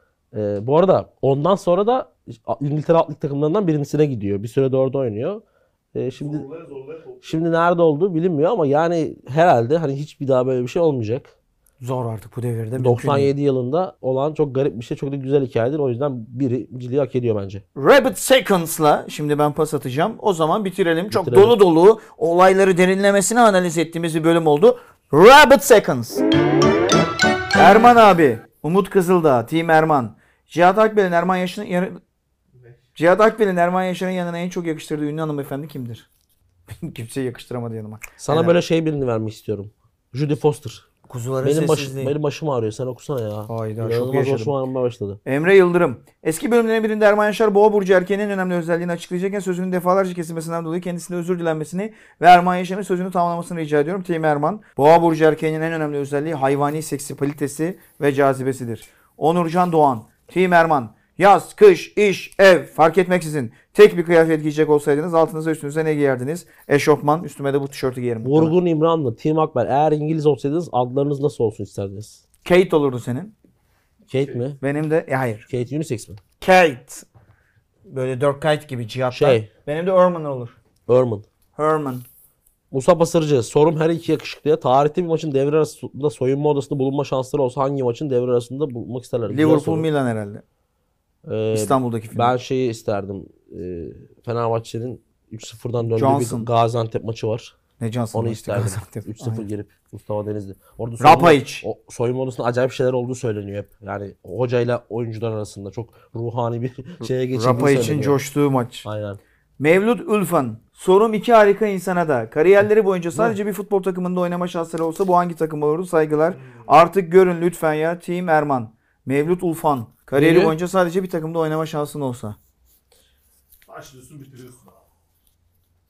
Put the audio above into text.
e, bu arada ondan sonra da İngiltere alt lig takımlarından birincisine gidiyor. Bir süre de orada oynuyor. E, şimdi Zorlaya zorlaya şimdi nerede olduğu bilinmiyor ama yani herhalde hani hiçbir daha böyle bir şey olmayacak. Zor artık bu devirde. mümkün değil. 97 yılında olan çok garip bir şey, çok da güzel hikayedir. O yüzden birinciliği hak ediyor bence. Rabbit Seconds'la şimdi ben pas atacağım. O zaman bitirelim. Çok Bitirelim. dolu dolu olayları derinlemesine analiz ettiğimiz bir bölüm oldu. Rabbit Seconds. Erman abi, Umut Kızıldağ, Team Erman. Cihat Akbel'in Erman Yaşar'ın yanı... Cihat Akbel'in Erman Yaşar'ın yanına en çok yakıştırdığı ünlü hanımefendi kimdir? Kimseye yakıştıramadı yanıma. Sana Helal. böyle şey birini vermek istiyorum. Judy Foster. Kuzuların Benim, baş, sessizliği. benim başım ağrıyor. Sen okusana ya. Hayda, şoku İnanılmaz yaşadım. başım ağrımaya başladı. Emre Yıldırım. Eski bölümlerin birinde Erman Yaşar Boğa Burcu erkeğinin en önemli özelliğini açıklayacakken sözünün defalarca kesilmesinden dolayı kendisine özür dilenmesini ve Erman Yaşar'ın sözünü tamamlamasını rica ediyorum. Team Erman. Boğa Burcu erkeğinin en önemli özelliği hayvani seksipalitesi ve cazibesidir. Onurcan Doğan. Team Erman. Yaz, kış, iş, ev fark etmeksizin tek bir kıyafet giyecek olsaydınız altınıza üstünüze ne giyerdiniz? Eşofman üstüme de bu tişörtü giyerim. Vurgun İmranlı, Tim Akber. Eğer İngiliz olsaydınız adlarınız nasıl olsun isterdiniz? Kate olurdu senin. Kate mi? Benim de e, hayır. Kate unisex mi? Kate. Böyle Dirk Kite gibi cihatlar. Şey. Benim de Herman olur. Erman. Herman. Musa Pasırcı. Sorum her iki yakışıklıya. Tarihte bir maçın devre arasında soyunma odasında bulunma şansları olsa hangi maçın devre arasında bulunmak isterler? Liverpool. Milan herhalde. Ee, İstanbul'daki film. Ben şeyi isterdim. Ee, Fenerbahçe'nin 3-0'dan döndüğü Johnson. bir Gaziantep maçı var. ne Johnson Onu isterdim. Gaziantep. 3-0 Aynen. gelip Mustafa Denizli. Orada Rapayic. o soyunma odasında acayip şeyler olduğu söyleniyor hep. Yani hocayla oyuncular arasında çok ruhani bir şeye geçildiği Rapa için söyleniyor. coştuğu maç. Aynen. Mevlüt Ülfan. Sorum iki harika insana da. Kariyerleri boyunca sadece bir futbol takımında oynama şansları olsa bu hangi takım olurdu? Saygılar. Artık görün lütfen ya. Team Erman. Mevlüt Ulfan. Kariyeri Biri- boyunca sadece bir takımda oynama şansın olsa. Başlıyorsun bitiriyorsun.